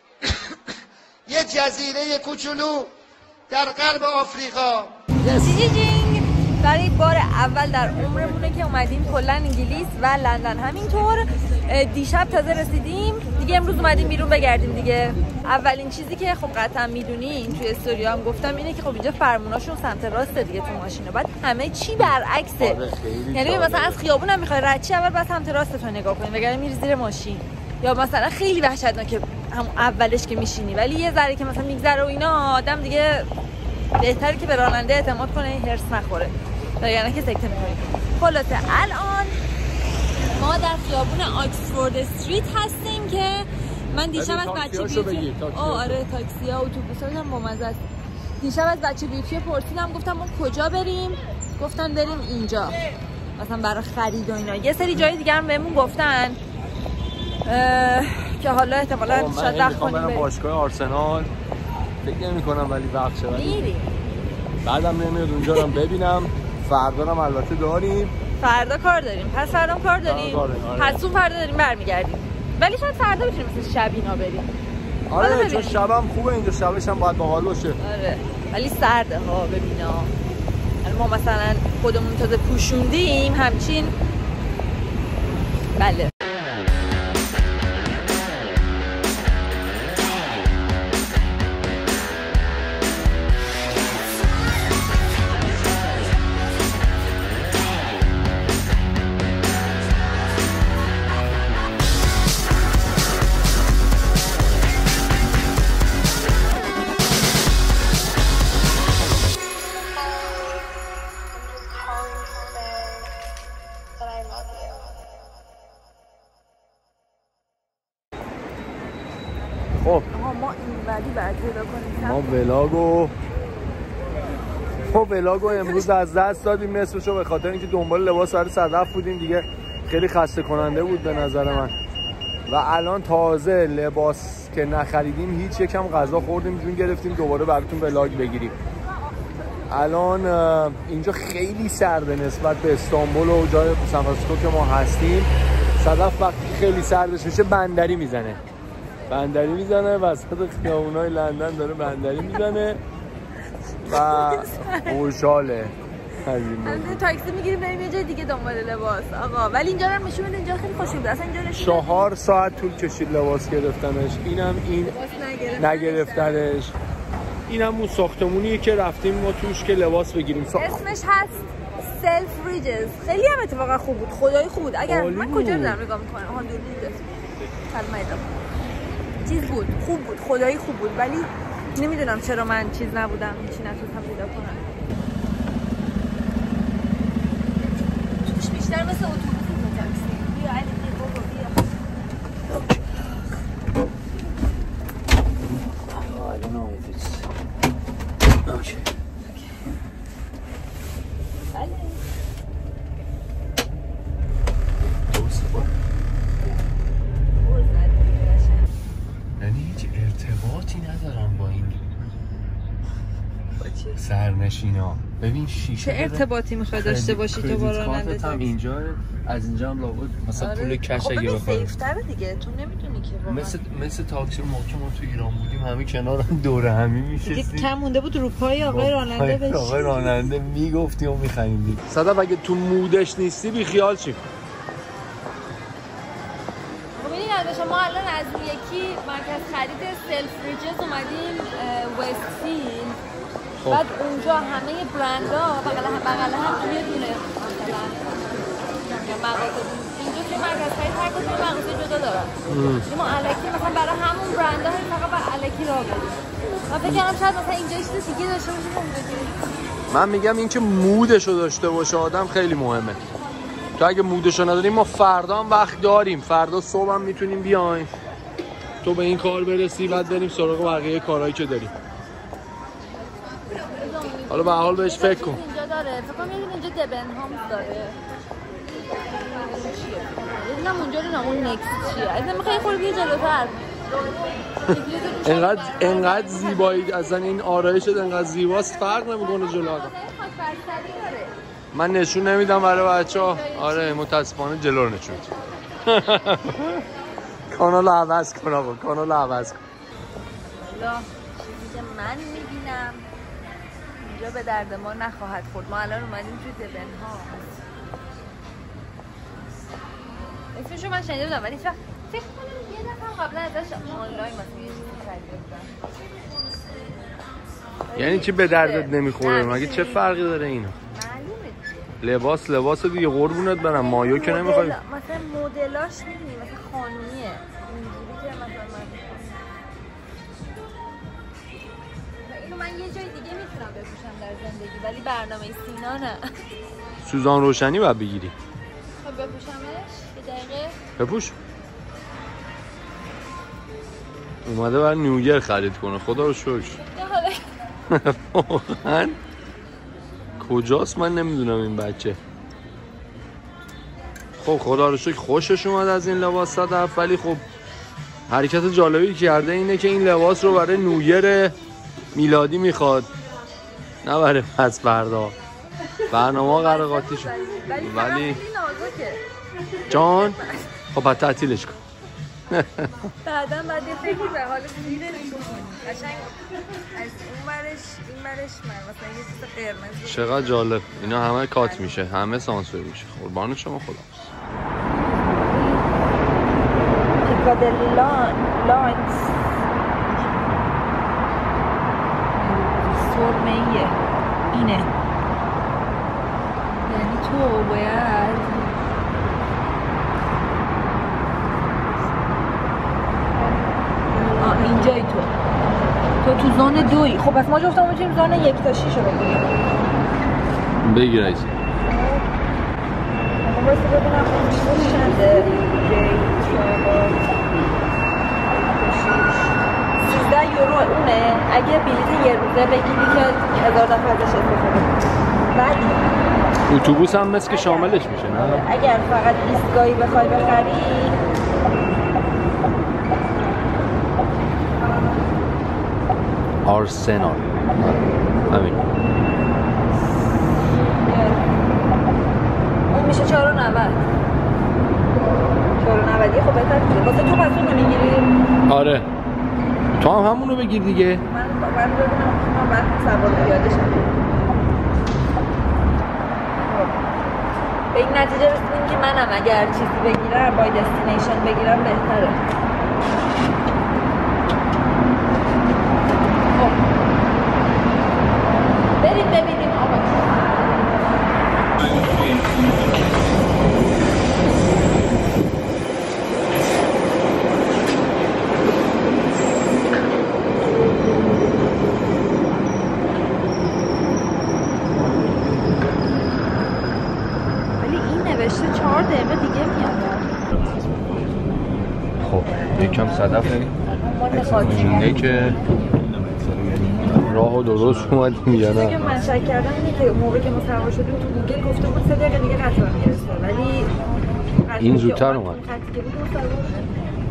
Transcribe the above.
یه جزیره کوچولو در غرب آفریقا. جیجی جینگ برای بار اول در عمرمونه که اومدیم کلا انگلیس و لندن. همینطور دیشب تازه رسیدیم. دیگه امروز اومدیم بیرون بگردیم دیگه. اولین چیزی که خب قطعا می‌دونین توی استوری هم گفتم اینه که خب اینجا فرموناشون سمت راسته دیگه تو ماشینه. بعد همه چی برعکسه. آره، یعنی. مثلا از خیابون هم می‌خوای رد اول بعد سمت راست تو نگاه کنی وگرنه میری زیر ماشین. یا مثلا خیلی وحشتناکه هم اولش که میشینی. ولی یه ذره که مثلا میگذره و اینا آدم دیگه بهتره که به راننده اعتماد کنه هرس نخوره. وگرنه که سکته می‌کنی خلاصه الان ما در خیابون آکسفورد استریت هستیم که من دیشب از بچه. آه آره تاکسی ها اتوبوس هم بامزه است. دیشب از بچه بیوتی پرسیدم گفتم ما کجا بریم؟ گفتن بریم اینجا. مثلا برای خرید و اینا. یه سری جای دیگه هم بهمون گفتن که حالا احتمالا شاید وقت کنیم بریم. باشگاه آرسنال. فکر نمی کنم ولی وقت ولی میریم. بعدم نمیاد اونجا رو هم ببینم. فردا هم البته داریم. فردا کار داریم. پس فردا کار داریم. پس اون فردا داریم برمیگردیم. ولی شاید فردا بتونیم مثل شب اینا بریم. آره. چون شبم خوبه اینجا شبش هم باید باحال باشه. آره. ولی سرده ها ببینا. یعنی ما مثلا خودمون تازه پوشوندیم همچین بله. ما ولاگو امروز از دست دادیم. نصفشو به خاطر اینکه دنبال لباس برای صدف بودیم دیگه خیلی خسته کننده بود به نظر من. و الان تازه لباس که نخریدیم هیچ یکم غذا خوردیم جون گرفتیم دوباره براتون ولاگ بگیریم. الان اینجا خیلی سرده نسبت به استانبول و جای سانفرانسیسکو که ما هستیم. صدف وقتی خیلی سردش میشه بندری می‌زنه. بندری می‌زنه وسط خیابونای لندن داره بندری می‌زنه. و خوشحاله تاکسی می‌گیریم بریم یه جای دیگه دنبال لباس. آقا ولی اینجا رو نشون بده اینجا خیلی خوشی بود. اصلا اینجا چهار ساعت طول کشید لباس گرفتنش. اینم این. نگرفتنش. اینم اون ساختمونیه که رفتیم ما توش که لباس بگیریم. سا... اسمش هست سلف ریجز خیلی هم اتفاقا خوب بود. خدایی خوب بود. اگر من بود. کجا رو نگاه می‌کنم. آها دور ادام چیز بود. خوب بود. خدایی خوب بود. ولی نمی‌دونم چرا من چیز نبودم چی نتونستم پیدا کنم. بیشتر مثل اتوبوس بود تاکسی بیا علی بیا بابا بیا بله برو زدی، قشنگ. یعنی هیچ ارتباطی ندارم با این ببین شیشه چه. ارتباطی می‌خوای داشته باشی؟ تو با راننده هم؟ اینجا از اینجا هم لابد. مثلا آره. پول کش خب اگه ببین بخوای. سیفتره دیگه. تو نمی‌دونی که واقعا. مثل مثل تاکسی ما که ما تو ایران بودیم همه کنار هم دور همی دیگه میشستیم کم مونده بود رو پای آقای راننده بشی. آقای راننده می‌گفتی و میخریدی صدف اگه تو مودش نیستی بی خیال چی؟ از شما الان از یکی مرکز خرید سلف ریجز اومدیم اه، وست فیلد خب. بعد اونجا همه برندها بغل هم بغل هم یه دونه مثلا مغازه. اینجا تو مرکز خرید هر کدوم مغازه جدا دارن. ما الکی مثلا برای همون برندها فقط بر الکی راه بریم من فکر کردم شاید مثلا اینجا چیز دیگه داشته دیگه. من میگم اینکه مودشو داشته باشه آدم خیلی مهمه. تو اگه مودشو نداریم ما فردا هم وقت داریم. فردا صبح هم می‌تونیم بیایم. تو به این کار برسی بعد بریم سراغ بقیه کارهایی که داریم. حالا به حال بهش فکر کن. اینجا داره. فکر کنم یه اینجا دبن هامز داره. یه اونجا نه اون نکست چیه؟ اگه می‌خوای خورده بیا جلوتر. انقدر انقدر زیبایی اصلا این آرایشت انقدر زیباست. فرق نمی‌کنه جلو آدم. من نشون نمیدم برای بچه ها آره متاسفانه جلو رو نشون. کانال رو عوض کن آقا کانال رو عوض کن. من اینجا به درد ما نخواهد خورد. ما الان اومدیم توی دبن ها. اسمشو من شنیده بودم ولی وقت فکر کنم یه دفعه قبلا ازش آنلاین مثلا یه چیزی خریده بودم یعنی چی به دردت نمی‌خوره؟ مگه چه. فرقی داره اینا معلومه لباس لباس دیگه قربونت برم. مایو که نمی‌خوای؟ مثلا مدلاش می‌دونی مثلا خانومیه. من یه جای دیگه می‌تونم بپوشم در زندگی ولی برنامه سینا نه. سوزان روشنی باید بگیری. خب بپوشمش؟ یه دقیقه. بپوش. اومده بر نیوگر خرید کنه. خدا رو شکر. واقعا. کجاست؟ من نمی‌دونم این بچه. خب خدا رو شکر خوشش اومد از این لباس صدف ولی خب حرکت جالبی کرده اینه که این لباس رو برای نویر میلادی می‌خواد. نه برای پس فردا. برنامه قرار قاطی شد. ولی جان خب بعد تعطیلش کن. بعدا بعد یه فکری به حال زیرش قشنگ. از اون برش این برش من. مثلا یه چیز قرمز. چقدر جالب. اینا همه کات میشه. همه سانسور میشه. قربان شما خدا پیکادلی لانس سرمه ایه اینه. یعنی تو باید آه اینجای تو. تو تو زون دوی. خب پس ما جفتمون بجیم زون یک تا شیش رو بگیم بگیر ایسا خب بس 15 یورو اونه. اگه بلیت یه روزه بگیری که هزار دفعه ازش بعد اتوبوس هم مثل که شاملش میشه نه؟ اگر فقط ایستگاهی بخوای بخری. آرسنال. همین. اون میشه چهار و نوت چهار و نوتی خب بهتر میشه. واسه تو نمی‌گیری آره. تو هم همونو بگیر دیگه. من بعد سوار پیاده شم خب. به این نتیجه رسیدیم که منم اگر چیزی بگیرم بای دستینیشن بگیرم بهتره خب. بریم ببینیم آقا ولی این نوشته چهار دقیقه دیگه میاد خب یکم صدف اینه که راه و درست اومدیم یا چیزی که نه من شک کردم اینه که موقعی که ما سوار شدیم تو گوگل گفته بود سه دقیقه دیگه قطار می‌رسه ولی این زودتر اومد.